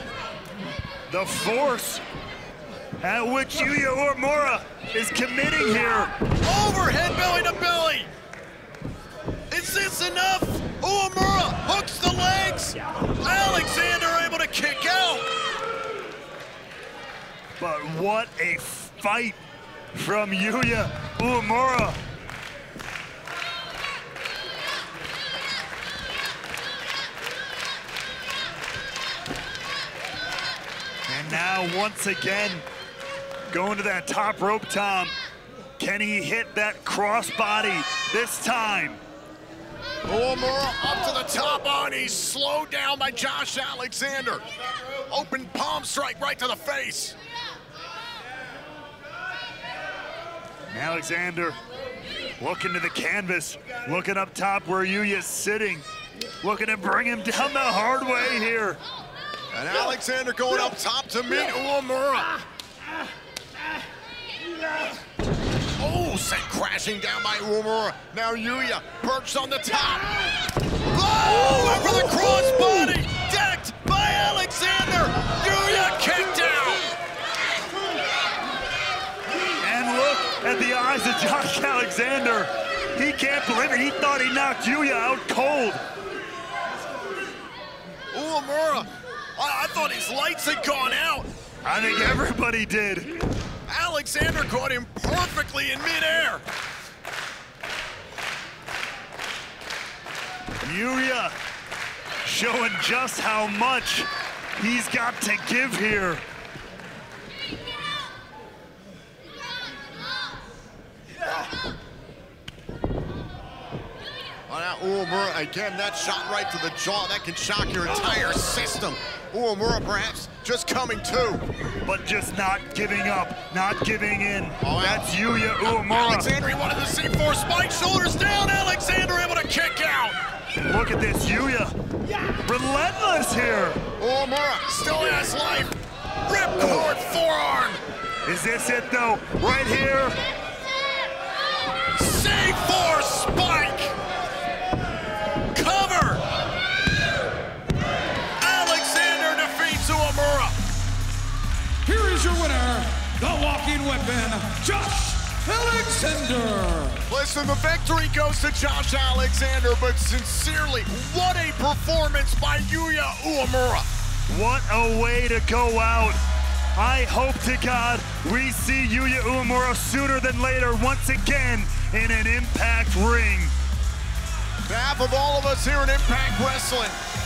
The force at which Yuya Uemura is committing here. Overhead belly to belly. Is this enough? Uemura hooks the legs. Alexander able to kick out. But what a fight from Yuya Uemura. And now once again, going to that top rope, Tom. Can he hit that crossbody this time? Uemura up to the top on. He's slowed down by Josh Alexander. Open palm strike right to the face. Alexander looking to the canvas, looking up top where Yuya's sitting, looking to bring him down the hard way here. And Alexander going up top to meet Uemura. Oh, sent crashing down by Uemura. Now Yuya perched on the top. Oh, over the crossbody. Decked by Alexander. Yuya kicked out. And look at the eyes of Josh Alexander. He can't believe it. He thought he knocked Yuya out cold. Uemura, I, I thought his lights had gone out. I think everybody did. Alexander caught him perfectly in midair. Yuya showing just how much he's got to give here. Oh, now Uemura, again, that shot right to the jaw. That can shock your entire system. Uemura perhaps just coming to. But just not giving up, not giving in. Oh, That's Yuya Uemura. Alexander, he wanted the C4 spike, shoulders down. Alexander able to kick out. And look at this, Yuya. Relentless here. Uemura still has life. Ripcord oh. forearm. Is this it, though? Right here. C4. Josh Alexander. Listen, the victory goes to Josh Alexander, but sincerely, what a performance by Yuya Uemura. What a way to go out. I hope to God we see Yuya Uemura sooner than later once again in an Impact ring. On behalf of all of us here at Impact Wrestling,